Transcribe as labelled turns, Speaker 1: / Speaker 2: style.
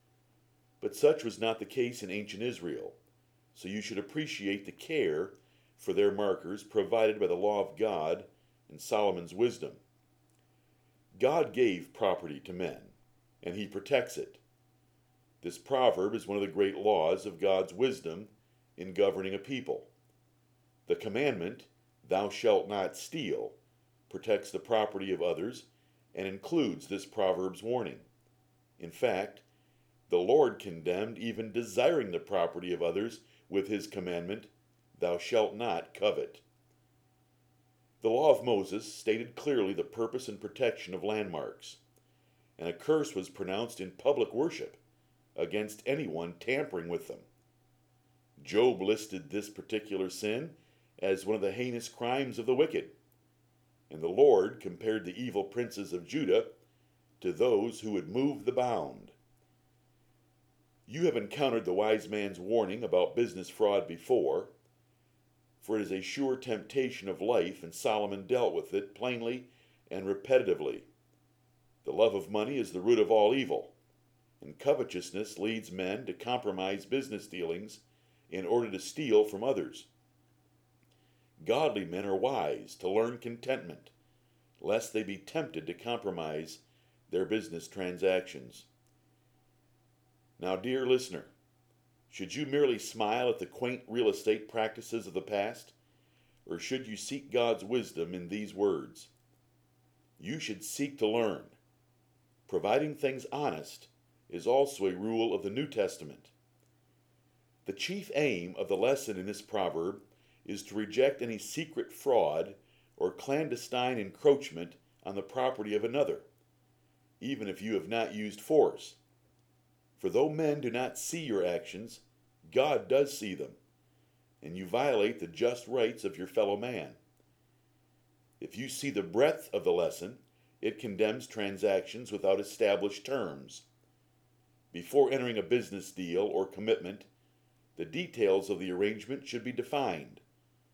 Speaker 1: But such was not the case in ancient Israel, so you should appreciate the care for their markers provided by the law of God and Solomon's wisdom. God gave property to men, and he protects it. This proverb is one of the great laws of God's wisdom in governing a people. The commandment, Thou shalt not steal, protects the property of others and includes this proverb's warning. In fact, the Lord condemned even desiring the property of others with his commandment, Thou shalt not covet. The law of Moses stated clearly the purpose and protection of landmarks, and a curse was pronounced in public worship against anyone tampering with them. Job listed this particular sin as one of the heinous crimes of the wicked, and the Lord compared the evil princes of Judah to those who would move the bound. You have encountered the wise man's warning about business fraud before, for it is a sure temptation of life, and Solomon dealt with it plainly and repetitively. The love of money is the root of all evil, and covetousness leads men to compromise business dealings in order to steal from others. Godly men are wise to learn contentment, lest they be tempted to compromise their business transactions. Now, dear listener, should you merely smile at the quaint real estate practices of the past, or should you seek God's wisdom in these words? You should seek to learn. Providing things honest is also a rule of the New Testament. The chief aim of the lesson in this proverb is to reject any secret fraud or clandestine encroachment on the property of another, even if you have not used force. For though men do not see your actions, God does see them, and you violate the just rights of your fellow man. If you see the breadth of the lesson, it condemns transactions without established terms. Before entering a business deal or commitment, the details of the arrangement should be defined